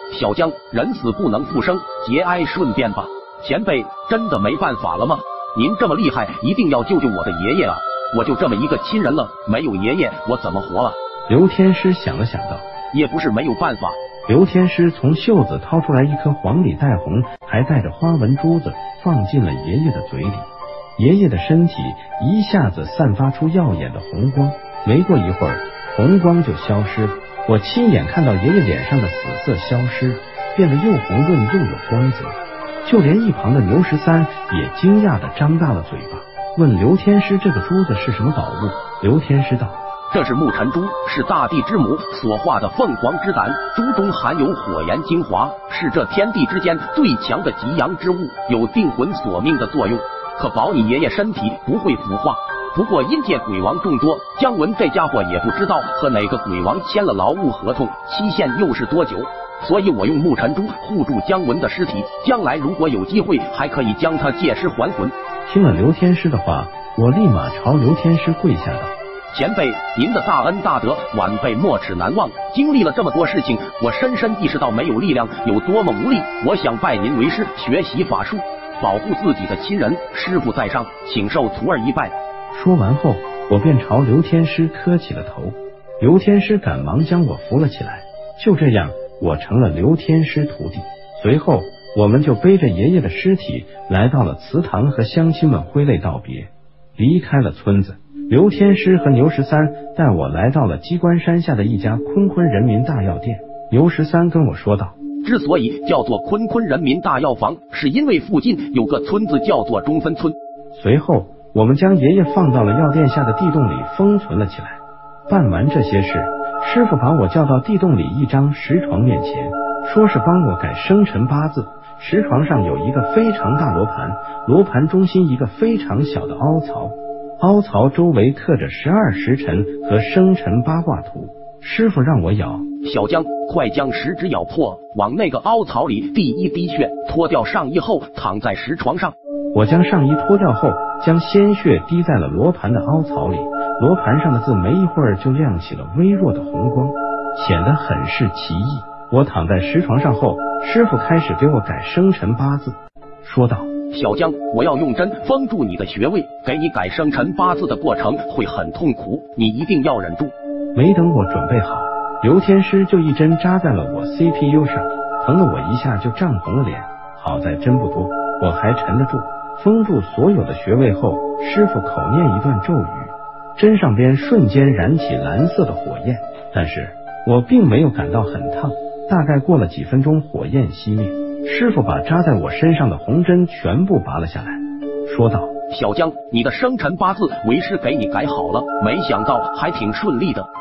小江，人死不能复生，节哀顺变吧。前辈真的没办法了吗？您这么厉害，一定要救救我的爷爷啊！我就这么一个亲人了，没有爷爷我怎么活啊？”刘天师想了想道：“也不是没有办法。”刘天师从袖子掏出来一颗黄里带红，还带着花纹珠子，放进了爷爷的嘴里。爷爷的身体一下子散发出耀眼的红光，没过一会儿，红光就消失了。我亲眼看到爷爷脸上的死色消失，变得又红润又有光泽。就连一旁的牛十三也惊讶的张大了嘴巴，问刘天师：“这个珠子是什么宝物？”刘天师道。这是木尘珠，是大地之母所化的凤凰之胆，珠中含有火炎精华，是这天地之间最强的极阳之物，有定魂索命的作用，可保你爷爷身体不会腐化。不过阴界鬼王众多，姜文这家伙也不知道和哪个鬼王签了劳务合同，期限又是多久，所以我用木尘珠护住姜文的尸体，将来如果有机会，还可以将他借尸还魂。听了刘天师的话，我立马朝刘天师跪下道。前辈，您的大恩大德，晚辈没齿难忘。经历了这么多事情，我深深意识到没有力量有多么无力。我想拜您为师，学习法术，保护自己的亲人。师傅在上，请受徒儿一拜。说完后，我便朝刘天师磕起了头。刘天师赶忙将我扶了起来。就这样，我成了刘天师徒弟。随后，我们就背着爷爷的尸体来到了祠堂，和乡亲们挥泪道别，离开了村子。刘天师和牛十三带我来到了鸡冠山下的一家坤坤人民大药店。牛十三跟我说道：“之所以叫做坤坤人民大药房，是因为附近有个村子叫做中分村。”随后，我们将爷爷放到了药店下的地洞里封存了起来。办完这些事，师傅把我叫到地洞里一张石床面前，说是帮我改生辰八字。石床上有一个非常大罗盘，罗盘中心一个非常小的凹槽。凹槽周围刻着十二时辰和生辰八卦图。师傅让我咬小江，快将食指咬破，往那个凹槽里滴一滴血，脱掉上衣后躺在石床上。我将上衣脱掉后，将鲜血滴在了罗盘的凹槽里。罗盘上的字没一会儿就亮起了微弱的红光，显得很是奇异。我躺在石床上后，师傅开始给我改生辰八字，说道。小江，我要用针封住你的穴位，给你改生辰八字的过程会很痛苦，你一定要忍住。没等我准备好，刘天师就一针扎在了我 CPU 上，疼得我一下就涨红了脸。好在针不多，我还沉得住。封住所有的穴位后，师傅口念一段咒语，针上边瞬间燃起蓝色的火焰，但是我并没有感到很烫。大概过了几分钟，火焰熄灭。师傅把扎在我身上的红针全部拔了下来，说道：“小江，你的生辰八字为师给你改好了，没想到还挺顺利的。”